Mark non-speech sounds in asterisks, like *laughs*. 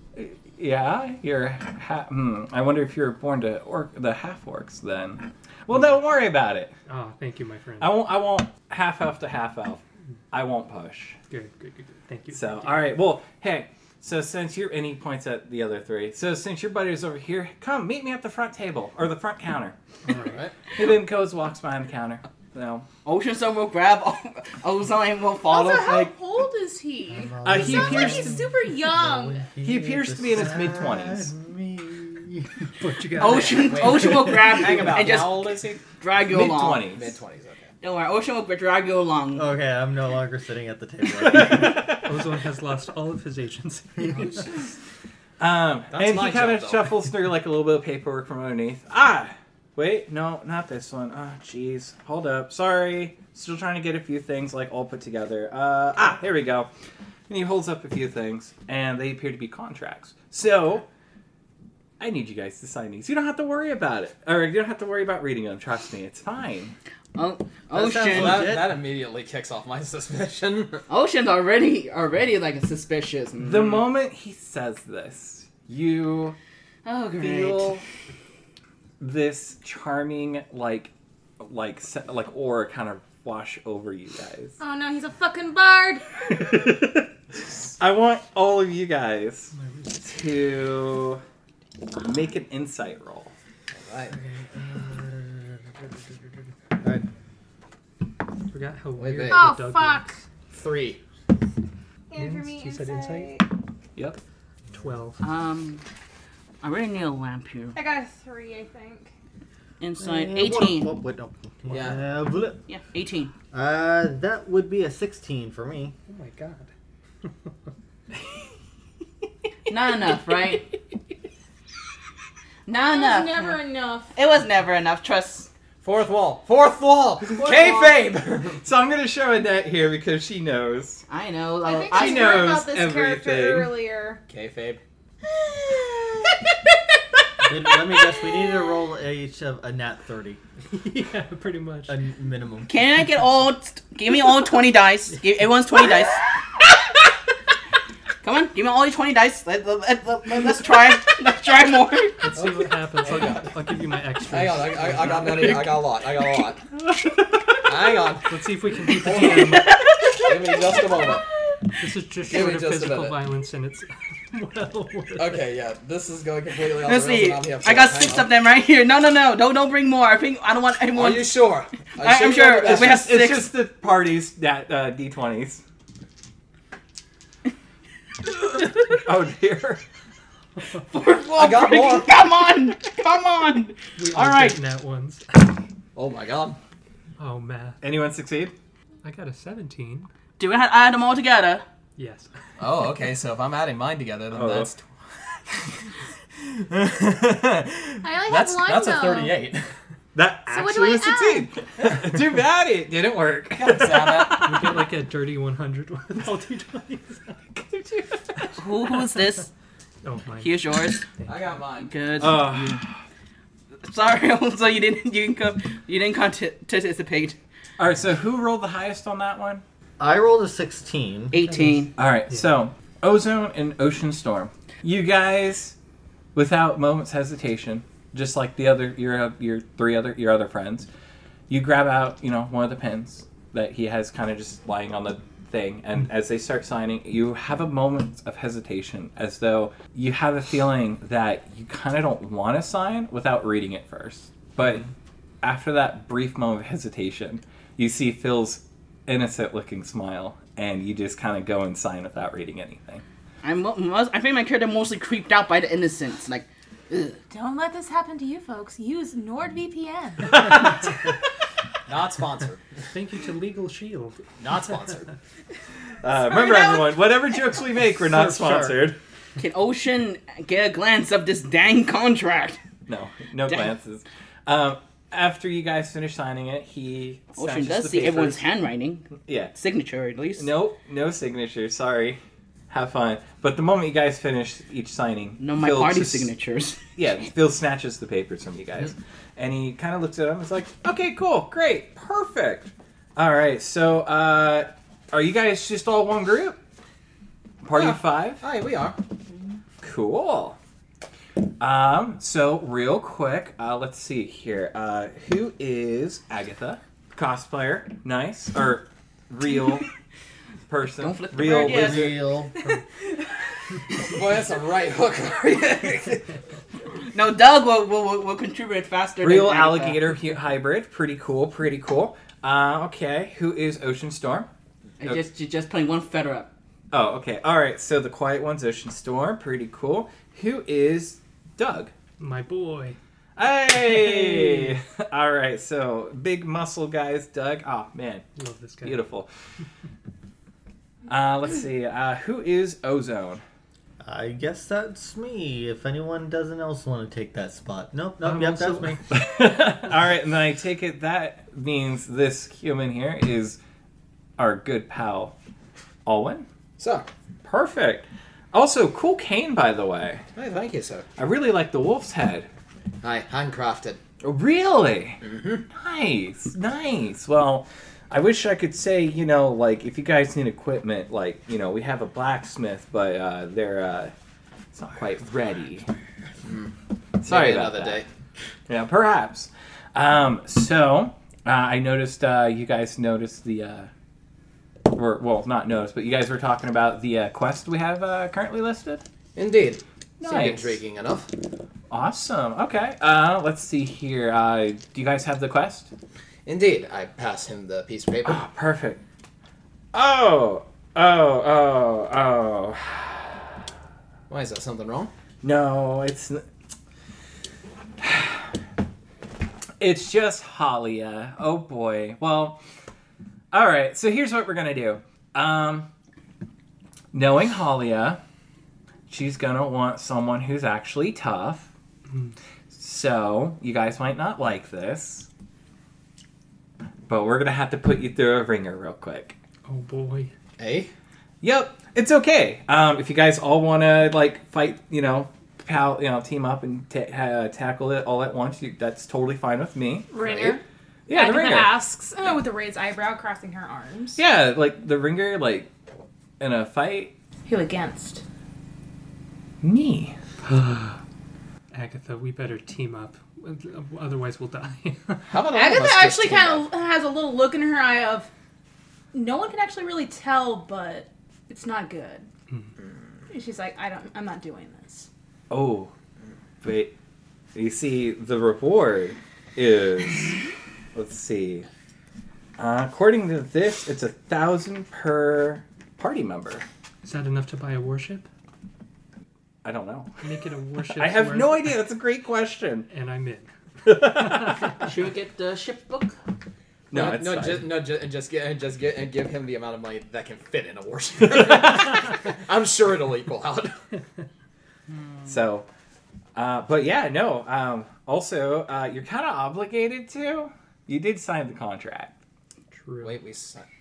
Yeah, you're. Ha- hmm, I wonder if you were born to orc, the half orcs then. Well, don't worry about it. Oh, thank you, my friend. I won't. I won't half elf to half elf. I won't push. Good, good, good, good. Thank you. So, thank you. all right. Well, hey. So since you're, and he points at the other three. So since your buddy's over here, come meet me at the front table or the front counter. right? He then goes, walks behind the counter. No, Ocean Sun will grab O- *laughs* Ozone and will follow. Also, how like, old is he? uh, he Sounds like appears. he's super young. he appears to be in his mid-twenties. But you got Ocean, Ocean will grab Hang you about. and just how old is he? drag you Mid along. Mid twenties. twenties. Okay. Don't worry, Ocean will drag you along. Oh. Okay, I'm no longer sitting at the *laughs* table. Ozone has lost all of *laughs* his agency. Um, That's and my he kind of job, though. shuffles through like a little bit of paperwork from underneath. Ah, wait, no, not this one. Ah, jeez, hold up, sorry. Still trying to get a few things like all put together. Uh, ah, here we go. And he holds up a few things, and they appear to be contracts. So, I need you guys to sign these. You don't have to worry about it, or you don't have to worry about reading them. Trust me, it's fine. O- That, sounds- Oh, Ocean, that, that immediately kicks off my *laughs* suspicion. Ocean's already already like suspicious. The Mm. moment he says this, you oh great. feel this charming like like se- like aura kind of wash over you guys. Oh no, he's a fucking bard. *laughs* I want all of you guys to make an insight roll. Right. Alright, Forgot how Wait, weird. wait. the Oh Doug fuck. was. Three. Yeah, for me, You said insight? Yep. Twelve. Um, I really need a lamp here. I got a three, I think. Inside, eighteen. Yeah. Uh, bleh. Yeah, eighteen. Uh, that would be a 16 for me. Oh my *laughs* god. *laughs* Not enough, *laughs* right? Not enough. That's never enough. It was never enough. Trust. Fourth wall. *laughs* Fourth wall. *laughs* Kayfabe. So I'm gonna show Annette here because she knows. I know. I uh, think I- she knows heard about this character everything. earlier. Kayfabe. Let, let me guess. We need to roll each of a nat thirty, yeah, pretty much. a minimum. Can I get all? Give me all twenty dice. Give everyone's twenty dice. Come on, give me all your twenty dice. Let, let, us try. Let's try more. *laughs* Let's see what happens. I'll, give- I'll give you my Oh Hang on, I, extras. I, I got money. I got a lot. I got a lot. Hang on, *laughs* Let's see if we can beat the DM. give me just a moment. This is just Give me short of just a physical minute. violence, and it's *laughs* well worth it. Okay, yeah, this is going completely off Let's the rails. see. and I'm here for I it. got Hang six on. of them right here. No, no, no. Don't don't bring more. I think I don't want Are anyone. you sure? I- I'm you sure. are the We have best. It's six. just the parties nat uh, *laughs* d20s. oh dear. I got *laughs* more. Come on, come on. We All all right. right, nat ones. Oh my god. Oh man, Anyone succeed? I got a seventeen. Do we have add them all together? Yes. Oh, okay. So if I'm adding mine together, then Oh. that's. Tw- *laughs* I only that's have one that's though. a *laughs* 38. That So what do actually I was succeed. *laughs* Too bad it didn't work. Zana. You get like a dirty one hundred with all two twenties. Who who's this? Oh my. Here's yours. I got mine. *laughs* Good. Uh, Sorry, *laughs* also you didn't you didn't come you didn't come to to anticipate. all right. So who rolled the highest on that one? I rolled a sixteen. Eighteen. All right, so ozone and ocean storm. You guys, without moments hesitation, just like the other your your three other your other friends, you grab out you know one of the pens that he has kind of just lying on the thing, and as they start signing, you have a moment of hesitation, as though you have a feeling that you kind of don't want to sign without reading it first, but. After that brief moment of hesitation, you see Phil's innocent looking smile and you just kind of go and sign without reading anything. I mo- must, I think my character mostly creeped out by the innocence. Like, ugh. Don't let this happen to you folks. Use NordVPN. Not sponsored. Thank you to Legal Shield. Not sponsored. Uh, remember, everyone, whatever jokes we make, we're not For sure. sponsored. can Ocean get a glance of this dang contract? No, no Damn. glances. Um, after you guys finish signing it, he Ocean snatches does the see everyone's papers. handwriting, Yeah. signature at least. Nope, no signature. Sorry. Have fun. But the moment you guys finish each signing, no my Phil party just- signatures. *laughs* Yeah, Phil snatches the papers from you guys, Mm-hmm. and he kind of looks at them. and is like, "Okay, cool, great, perfect. All right, so uh, are you guys just all one group? Party Yeah. of five? *laughs* Hi, we are. Cool. Um, so real quick, uh, let's see here. Uh, who is Agatha? Cosplayer, nice or *laughs* real person? Don't flip the real bird yet. wizard. Real. Boy, that's a right *laughs* hook. No, Doug will will, will, will contribute faster. than Real Agatha. alligator hu- hybrid. Pretty cool. Pretty cool. Uh, okay, who is Ocean Storm? I just you just playing one feather up. Oh, okay. All right. So the quiet one's Ocean Storm. Pretty cool. Who is Doug? My boy. Hey! *laughs* All right. So big muscle guys, Doug. Oh man, Love this guy. beautiful. Uh, let's see. Uh, who is Ozone? I guess that's me. If anyone doesn't else want to take that spot, nope, nope, I'm yep, also- that's me. All right, and then I take it that means this human here is our good pal, Alwyn. so, Perfect. Also, cool cane, by the way. hey, thank you, sir. I really like the wolf's head. Hi, handcrafted. Oh, Really? Mm-hmm. Nice, nice. Well, I wish I could say, you know, like if you guys need equipment, like you know, we have a blacksmith, but uh, they're uh, it's not quite ready. Mm-hmm. Sorry Maybe about another that. day. Yeah, perhaps. Um, so uh, I noticed uh, you guys noticed the. Uh, or, well, not noticed, but you guys were talking about the uh, quest we have uh, currently listed. Indeed. Seemed Nice. intriguing enough. Awesome. Okay. Uh, let's see here. Uh, do you guys have the quest? Indeed, I pass him the piece of paper. Oh, perfect. Oh, oh, oh, oh. Why is that something wrong? No, it's. N- *sighs* it's just Halia. Oh boy. Well, all right. So here's what we're gonna do. Um, knowing Halia, she's gonna want someone who's actually tough. So you guys might not like this, but we're gonna have to put you through a ringer real quick. Oh boy. Eh? Yep, it's okay. Um, if you guys all want to like fight, you know, pal, you know, team up and ta uh, tackle it all at once, you, that's totally fine with me. *laughs* Ringer. Yeah, Back the of ringer. asks. Oh, with the raised eyebrow crossing her arms. Yeah, like the ringer, like in a fight, Who against? me. Agatha, we better team up. Otherwise, we'll die. *laughs* How about all of Agatha us Oh, just actually team kind up? of has a little look in her eye of, no one can actually really tell, but it's not good. Hmm. And She's like, I don't, I'm not doing this. Oh, but you see, the reward is *laughs* let's see. Uh, according to this, it's a thousand per party member. Is that enough to buy a warship? I don't know. Make it a warship. I have worth- no idea. That's a great *laughs* question. And I'm in. Should we get the ship book? No, no, it's no, fine. just, no, just, and just get, and just get, and give him the amount of money that can fit in a *laughs* warship. I'm sure it'll equal out. *laughs* So, uh, but yeah, no. Um, also, uh, you're kind of obligated to. You did sign the contract. True. Wait, we. si-